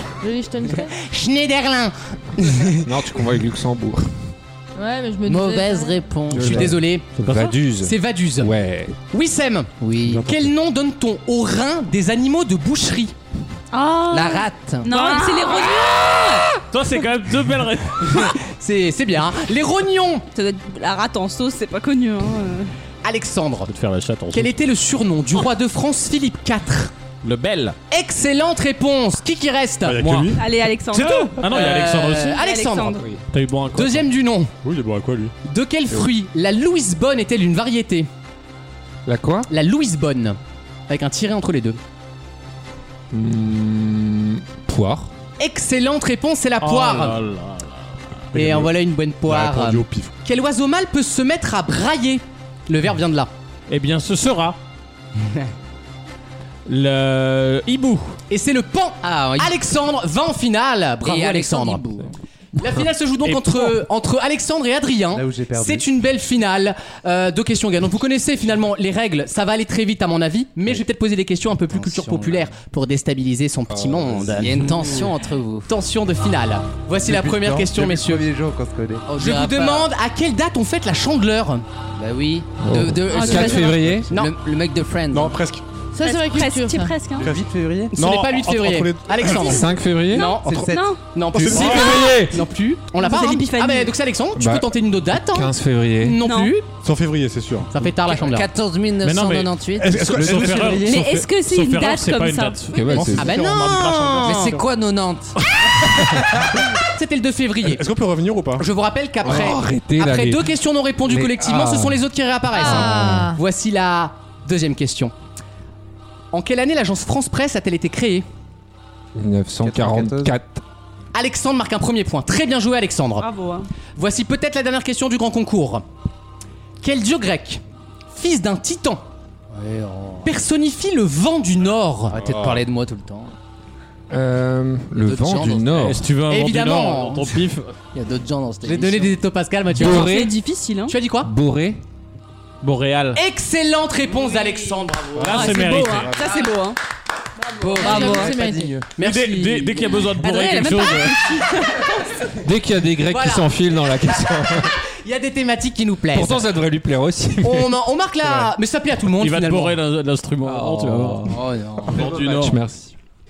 Le Liechtenstein Schneiderlin. Non, tu convois avec Luxembourg. Ouais, mais je me disais. Mauvaise réponse. Je suis l'ai. désolé, Vaduz. c'est Vaduz. Ouais. Wissem, Oui. quel nom donne-t-on aux reins des animaux de boucherie Ah La rate. Non, c'est les rognons. Toi, c'est quand même deux belles réponses. C'est c'est bien. hein. Les rognons Ça doit être la rate en sauce, c'est pas connu. Hein. euh. Alexandre, Je vais te faire la chatte en quel était le surnom du roi de France Philippe IV Le bel. Excellente réponse. Qui qui reste Ah, il y a Moi. que lui. Allez, Alexandre. C'est tout Ah non, il y a Alexandre Euh, aussi. Alexandre. T'as eu bon à quoi Deuxième du nom. Oui, il est bon à quoi lui De quel fruit la Louisbonne est-elle une variété La quoi La Louisbonne. Avec un tiret entre les deux. Hmm, Poire. Ah, Excellente réponse, c'est la Oh Ah poire. là là là. Et en voilà une bonne Il a poire. répondu Bah, au pif. Quel oiseau mâle peut se mettre à brailler Le verbe vient de là. Eh bien, ce sera. Le hibou. Et c'est le pan. Ah, oui. Alexandre va en finale. Bravo Et Alexandre. Hibou. La finale se joue donc Et entre, entre Alexandre et Adrien. Là où j'ai perdu. C'est une belle finale euh, de questions gagnantes. Vous connaissez finalement les règles, ça va aller très vite à mon avis, mais je vais peut-être poser des questions un peu plus culture populaire pour déstabiliser son petit monde. Il y a une tension entre vous. Tension de finale. Voici la Depuis le première temps, question, depuis le messieurs. premier jour qu'on se connaît. Oh, On Je dira vous Oh, pas. demande à quelle date on fête la chandeleur Bah oui. De, de- Ah, le- tu vas 4 février Non. le, le mec de Friends. Non, presque. Ça, c'est vrai presque, culture. c'est ça. presque. Hein. Le 8 février Ce Non, n'est pas le 8 entre- entre février. les- Alexandre. 5 février Non, C'est le 7. Non, non Oh, plus. Ah, c'est le 6 février Non plus. On l'a Ça, pas. c'est hein. l'épiphanie. Ah bah donc c'est Alexandre, tu Bah, peux tenter une autre date. hein. 15 février. Non, Non. plus. 100 février, c'est sûr. Ça fait tard la chandeleur. 14 Mais 998. Est-ce est-ce que est-ce que- Sauf erreur. mais est-ce que c'est une Sauf erreur, date c'est comme pas une ça date. Ok, ouais, c'est- Ah bah non Mais c'est quoi 90 C'était le 2 février. est-ce qu'on peut revenir ou pas Je vous rappelle qu'après Oh, arrêtez, là, après les- deux questions non répondues Mais- collectivement, ce ah. sont les autres qui réapparaissent. Ah. hein. Voici la deuxième question. En quelle année l'agence France Presse a-t-elle été créée 1944. Alexandre marque un premier point. Très bien joué, Alexandre. Bravo. Hein. Voici peut-être la dernière question du grand concours. Quel dieu grec, fils d'un titan, personnifie le vent du nord oh. Arrêtez Oh. de parler de moi tout le temps. Euh, le d'autres gens vent du dans- Nord. Eh, si tu veux un vent du Évidemment. Nord, dans ton pif. Il y a d'autres gens dans cette J'ai donné des taux Pascal, Mathieu. C'est difficile, hein. Tu as dit quoi Boré. Boréal. Excellente réponse d'Alexandre. Là, Ah, c'est beau, mérité. hein. Ça, c'est beau, hein. Ah, Bravo, J'aurais c'est pas mérité. dit mieux. Merci. Dès, dès- dès qu'il y a besoin de bourrer Adrien, elle a quelque même chose. pas Dès qu'il y a des Grecs Voilà. qui s'enfilent dans la question. Il y a des thématiques qui nous plaisent. Pourtant, ça devrait lui plaire aussi. on, on marque là, mais ça plaît à tout le monde. il va te finalement. bourrer l'in- l'instrument avant, tu vas voir. Oh non. Vent du Nord. Merci.